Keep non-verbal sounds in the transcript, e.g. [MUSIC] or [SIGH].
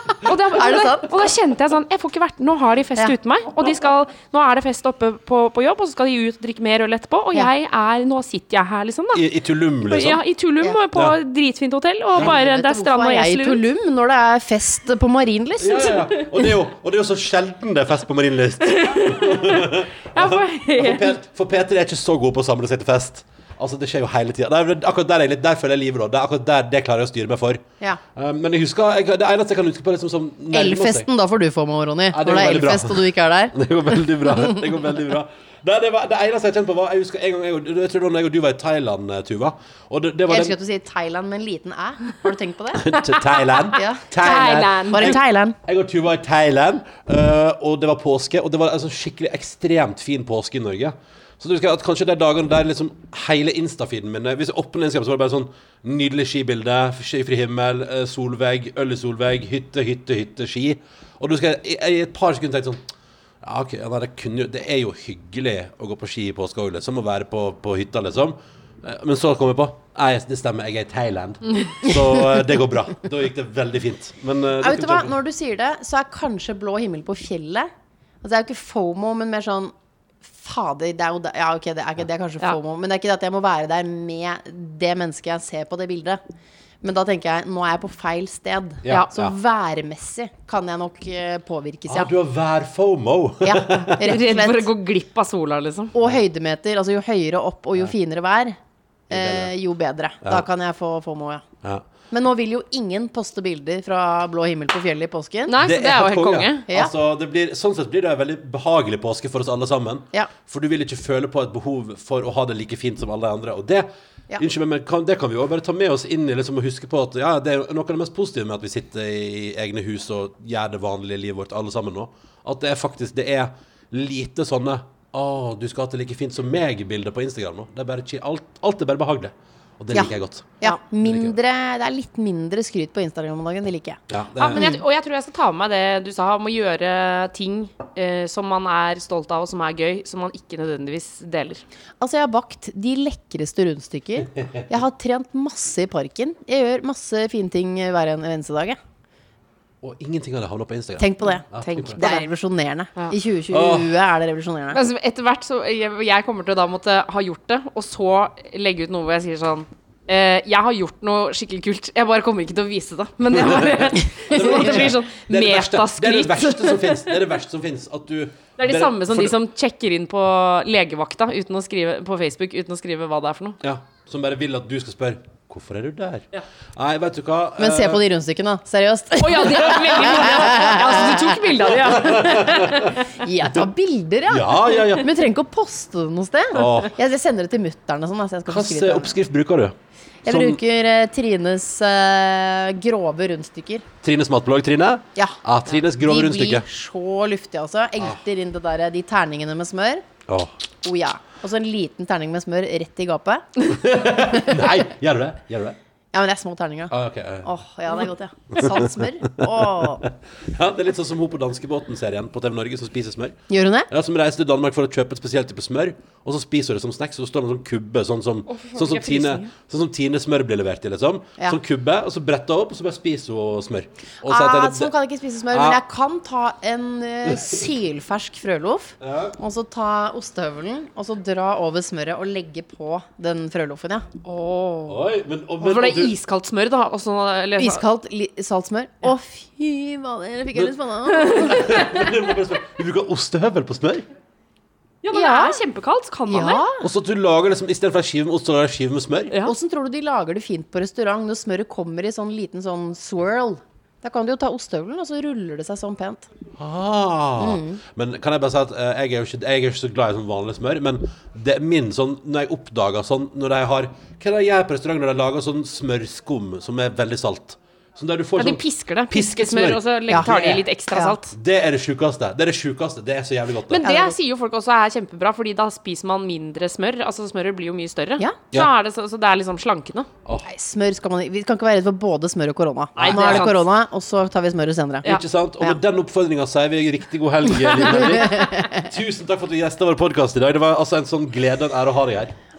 da, Er det sant? Og da kjente jeg sånn Jeg får ikke vært Nå har de fest Ja. uten meg. Og de skal Nå er det fest oppe på, på jobb, og så skal de ut og drikke mer øl etterpå. Og Ja. jeg er Nå sitter jeg her, liksom, da. I, I Tulum, Ja, liksom. I Tulum, Ja. på dritfint hotell, og bare Vet du Det er strand hvorfor og er jeg i gjester rundt. Tulum når det er fest på Marienlyst? Ja, ja, ja. [LAUGHS] Og, det er jo, og det er jo så sjelden det er fest på [LAUGHS] Marienlyst. Ja, for- For P- For Peter er ikke så god på å samle seg til fest. Altså, det skjer jo hele tida. Akkurat der, er jeg litt- der føler jeg livet, da. Det, er akkurat der, det klarer jeg å styre meg for. Ja. Eh, men jeg husker, jeg, det eneste jeg kan huske på, liksom som nærmer seg- Elfesten, da får du FOMO, Ronny. Ja, det går når det er veldig bra. elfest og du ikke er der. [LAUGHS] Det går veldig bra. Det går veldig bra. Nei, det, var, det eneste jeg kjente på, var Jeg husker en gang jeg, og- jeg tror det var når jeg og du var i Thailand, eh, Tuva. Og det, det var Jeg elsker at du sier Thailand med en liten æ. Har du tenkt [LAUGHS] på det? [LAUGHS] den, til Thailand. [LAUGHS] Ja. Thailand. Bare Thailand. Jeg og Tuva var i Thailand, øh, og det var påske. Og det var en sånn skikkelig ekstremt fin påske i Norge. Så du husker at kanskje de dagene der liksom hele Insta-feeden min eh, Hvis jeg åpner Instagram, så var det bare sånn nydelig skibilde, skifri himmel, øh, Solveig, øl i Solveig, hytte, hytte, hytte, ski. Og du husker jeg jeg i et par sekunder tenkte sånn ja, ok, ja, nei, det, kunne, jo- det er jo hyggelig å gå på ski i påska òg, liksom. Å være på, på hytta, liksom. Eh, Men så kom jeg på Nei, det stemmer, jeg er i [LAUGHS] Thailand. Så eh, det går bra. Da gikk det veldig fint. Men eh, Ja, vet det du kunne hva? ta- Når du sier det, så er kanskje blå himmel på fjellet Altså, det er jo ikke FOMO, men mer sånn Fader, det er jo da- Ja, ok, det er, ikke, det er kanskje Ja. FOMO, men det er ikke det at jeg må være der med det mennesket jeg ser på det bildet. Men da tenker jeg nå er jeg på feil sted. Ja, Så ja. værmessig kan jeg nok eh, påvirkes, ja. Ah, du har vær FOMO. ja. Rett og Redd for å slett. gå glipp av sola, liksom. Og høydemeter. Altså jo høyere opp og jo finere vær, eh, jo bedre. Da kan jeg få FOMO, ja. [LAUGHS] Ja. Men nå vil jo ingen poste bilder fra blå himmel på fjellet i påsken. Nei, så det er jo helt konge. Ja. Altså, det blir, sånn sett blir det en veldig behagelig påske for oss alle sammen. Ja. For du vil ikke føle på et behov for å ha det like fint som alle de andre. Og det, Ja. unnskyld meg, men kan, det kan vi jo bare ta med oss inn i liksom, å huske på at ja, det er noe av det mest positive med at vi sitter i egne hus og gjør det vanlige livet vårt alle sammen nå. At det er faktisk det er lite sånne Å, du skal ha det like fint som meg-bilder på Instagram nå. Det er bare, chill. alt, alt er bare behagelig. Og det Ja. liker jeg godt. Ja, mindre, det er litt mindre skryt på Instagram om dagen, det liker jeg. Ja, det, Ja, men jeg, og jeg tror jeg skal ta med meg det du sa om å gjøre ting eh, som man er stolt av, og som er gøy, som man ikke nødvendigvis deler. Altså, jeg har bakt de lekreste rundstykker. Jeg har trent masse i parken. Jeg gjør masse fine ting hver en- hver eneste dag. jeg. og ingenting av det havner på Instagram. Tenk på det. Ja, Tenk [LAUGHS] på det. Det er revolusjonerende. Ja. I 2020 er det revolusjonerende. Altså, etter hvert så jeg, jeg kommer til å da måtte ha gjort det, og så legge ut noe hvor jeg sier sånn eh, Jeg har gjort noe skikkelig kult, jeg bare kommer ikke til å vise det. Men jeg [LAUGHS] bare sånn at [LAUGHS] det blir sånn Det er det verste- Det er det metaskryt. verste som finnes Det er [LAUGHS] det verste som finnes At du Det er de samme som for- de som sjekker inn på legevakta uten å skrive, på Facebook uten å skrive hva det er for noe. Ja, som bare vil at du skal spørre Hvor Hvorfor er du der? Ja. Nei, vet du hva Men se eh, på de rundstykkene, da. Seriøst. Å ja, de er veldig gode. Ja, altså, du tok bilde av dem, ja. Jeg tar bilder, ja. eh, Ja, ja, ja. [LAUGHS] Men du trenger ikke å poste det noe sted. Åh. Jeg, jeg sender det til mutter'n og sånn. da, Så jeg, skal få skryt Hvilken av det. oppskrift bruker du? jeg Sånn- bruker eh, Trines eh, grove rundstykker. Trines matblogg, Trine? Ja. Ah, Trines grove de rundstykke. blir så luftige, altså. Elter inn det der, de terningene med smør. Åh. Oh, ja. Og så en liten terning med smør rett i gapet. Nei, gjør du det? Gjør du det? Ja, men det er små terninger. da. Ah, ok, eh. Åh, ja, det er godt, ja. Salt smør. Åh. Ja, det er litt sånn som hun på danskebåten-serien på TV Norge som spiser smør. Gjør hun det? Ja, Som reiser til Danmark for å kjøpe et spesielt type smør, og så spiser hun det som snacks. Og så står det en sånn kubbe, sånn som, faen, sånn som, jeg fryser Tine, nå. sånn som Tine smør blir levert til, liksom. Ja. Sånn kubbe, og så bretter hun opp, og så bare spiser hun smør. Og så Ah, heter det- sånn kan jeg ikke spise smør, Ah. men jeg kan ta en eh, sylfersk frøloff. Og så ta ostehøvelen, og så dra over smøret og legge på den frøloffen, ja. Oh. Oi, men, og, men, For det og er du- iskaldt smør, da. Og sånn, eller, Iskaldt li salt smør. Å, fy fader, jeg fikk jeg lyst på det. [LAUGHS] Du må bare spørre, du bruker ostehøvel på smør? Ja, når det Ja. er kjempekaldt, kan man Ja. det? Og så at du lager liksom, Istedenfor ei skive med ost, så lager du ei skive med smør? Ja. Åssen tror du de lager det fint på restaurant når smøret kommer i sånn liten sånn swirl? Da kan du jo ta ostehøvelen, og så ruller det seg sånn pent. Ah. Men kan jeg bare si at eh, jeg, er jo ikke, jeg er ikke så glad i sånn vanlig smør, men det er min sånn Når jeg oppdager sånn Når de har Hva er det de gjør på restaurant når de lager sånn smørskum som er veldig salt? Sånn der du får Ja, de sånn pisker det. Pisker smør. Piskesmør, og så legger, Ja. tar de litt ekstra Ja. salt. Det er det sjukeste. Det er det sjukeste. Det er så jævlig godt. Men Det. det det er godt. sier jo folk også er kjempebra, Fordi da spiser man mindre smør. Altså smøret blir jo mye større. Ja. Så, Ja. er det, så, så det er liksom slankende. Nei, smør skal man Vi kan ikke være redd for både smør og korona. Nei, det Nå er er det sant. korona, og så tar vi smøret senere. Ja. Ikke sant? Og med Ja. den oppfordringa sier vi riktig god helg. Liv [LAUGHS] Nelvik. Tusen takk for at du gjesta vår podkast i dag. Det var altså en sånn glede og en ære å ha deg her.